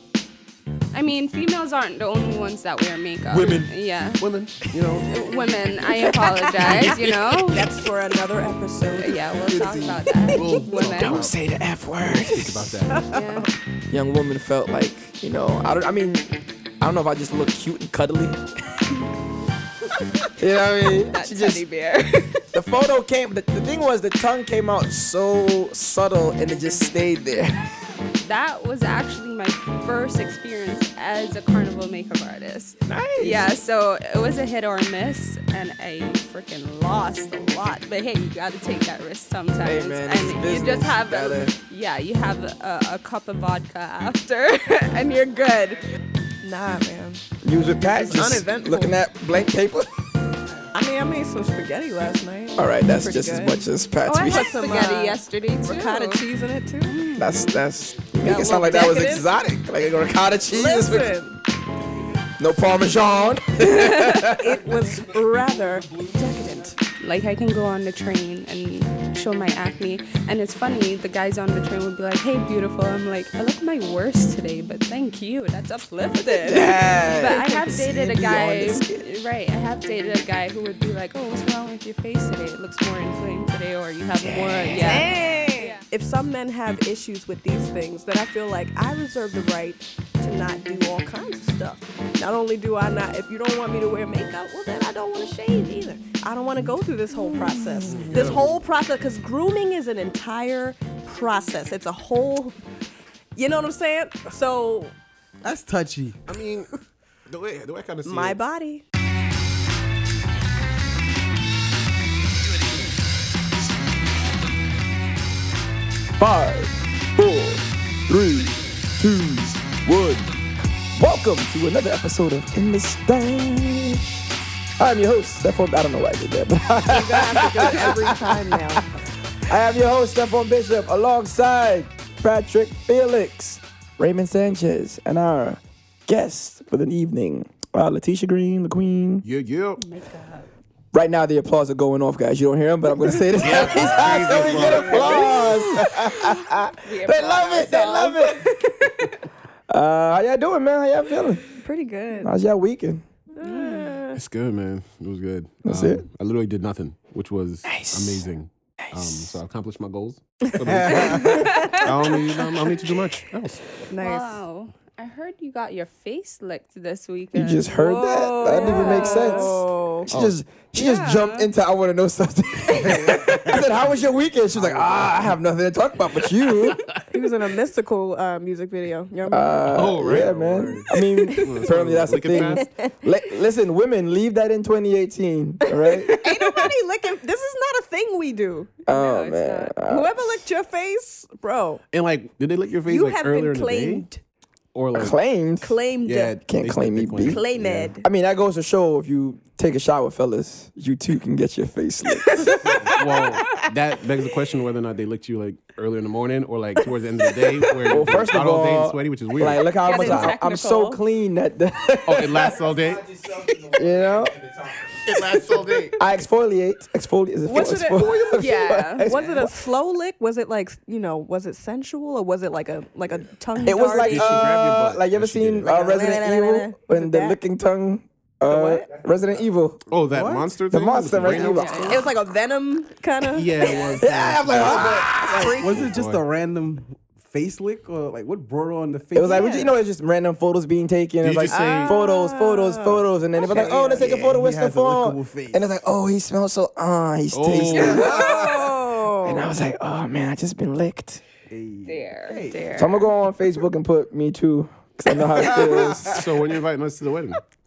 I mean, females aren't the only ones that wear makeup. Women. Yeah. Women, you know, Women, I apologize, you know? That's for another episode. Yeah, we'll talk about that. We'll- Women. Don't say the F word. think about that. Yeah. Young woman felt like, you know, I, don't, I mean, I don't know if I just look cute and cuddly. you know what I mean? She just- teddy bear. the photo came, the, the thing was the tongue came out so subtle and it just stayed there. that was actually my first experience as a carnival makeup artist. Nice. Yeah, so it was a hit or a miss, and I freaking lost a lot. But hey, you gotta take that risk sometimes. Hey, man, and it's you business. just have, a, Gotta- yeah, you have a, a cup of vodka after, and you're good. Nah, man. You was with Pat, It's just uneventful. looking at blank paper. I mean, I made some spaghetti last night. All right, that's Pretty just as good. much as Pat's. Oh, I we- had had some, spaghetti uh, yesterday too. Ricotta cheese in it too. that's that's. You make a it sound little like that was decadent. exotic, like a ricotta cheese, Listen, no parmesan. it was rather decadent. Like I can go on the train and show my acne, and it's funny. The guys on the train would be like, "Hey, beautiful." I'm like, "I look my worst today, but thank you. That's uplifted." But I have dated a guy, right? I have dated a guy who would be like, "Oh, what's wrong with your face today? It looks more inflamed today, or you have more." Yeah. Hey! If some men have issues with these things, then I feel like I reserve the right to not do all kinds of stuff. Not only do I not, if you don't want me to wear makeup, well, then I don't want to shave either. I don't want to go through this whole process. Mm-hmm. This whole process, because grooming is an entire process, it's a whole, you know what I'm saying? So, That's touchy. I mean, the way, the way I kind of see my it, body. Five, four, three, two, one. Welcome to another episode of In the Stash. I'm your host, Stephon. I don't know why I did that, but You're going to have to do it every time now. I am your host, Stephon Bishop, alongside Patrick Felix, Raymond Sanchez, and our guest for the evening, uh, Letitia Green, the Queen. yeah, yeah. Right now, the applause are going off, guys. You don't hear them, but I'm going to say this every time so we get applause. they love it. They love it. Uh, how y'all doing, man? How y'all feeling? Pretty good. How's y'all weekend? It's good, man. It was good. That's Um, it? I literally did nothing, which was Nice. amazing. Um, so I accomplished my goals. I don't need, um, I don't need to do much else. Nice. Wow. I heard you got your face licked this You weekend. just heard that? That didn't even make sense. Oh. She just she just jumped into I want to know something. I said, "How was your weekend?" She was like, "Ah, I have nothing to talk about but you." He was in a mystical uh, music video. You remember? Uh, Oh, right. Yeah, man. I mean, apparently that's the Lick it thing. Li- listen, women, leave that in 2018, all right? Ain't nobody licking. This is not a thing we do. oh, it's man. Whoever licked your face, bro, And like, did they lick your face you like have earlier been in the day? claimed, Or like, Claimed. claimed, yeah, Can't they claim said me, they claimed B. it. claimed. I mean, that goes to show if you take a shower, fellas, you too can get your face licked. well, that begs the question whether or not they licked you like earlier in the morning or like towards the end of the day, where Well, you're first out of all day all, and sweaty, which is weird. like, look how Get much in I, I'm so technical. clean that, oh, it lasts all day. you know, It lasts all day. I exfoliate. Exfoliate is it? Was it a- exfoliate? Yeah. Was it a slow lick? Was it like you know? Was it sensual or was it like a like a tongue? It was like Did she grab your uh, butt like you ever when she did seen it? uh, Like a Resident la- la- la- la- la. Evil Was when it the that? licking tongue. Uh, Resident Evil. Oh, that monster The thing? monster With the Resident brain Evil. it was like a venom kind of. Yeah, it was. Yeah, I'm like, ah! Was it just a random face lick or like what brought on the face? It was like, you know, it's just random photos being taken. It was you like just say- photos, photos, photos, and then it was like, oh, let's take a photo with he the has a phone. lickable face. And it's like, oh, he smells so, ah, he's Oh. tasty. Oh. And I was like, oh man, I just been licked. Dare, dare. So I'm gonna go on Facebook and put me too, cause I know how it feels. So when you inviting us to the wedding?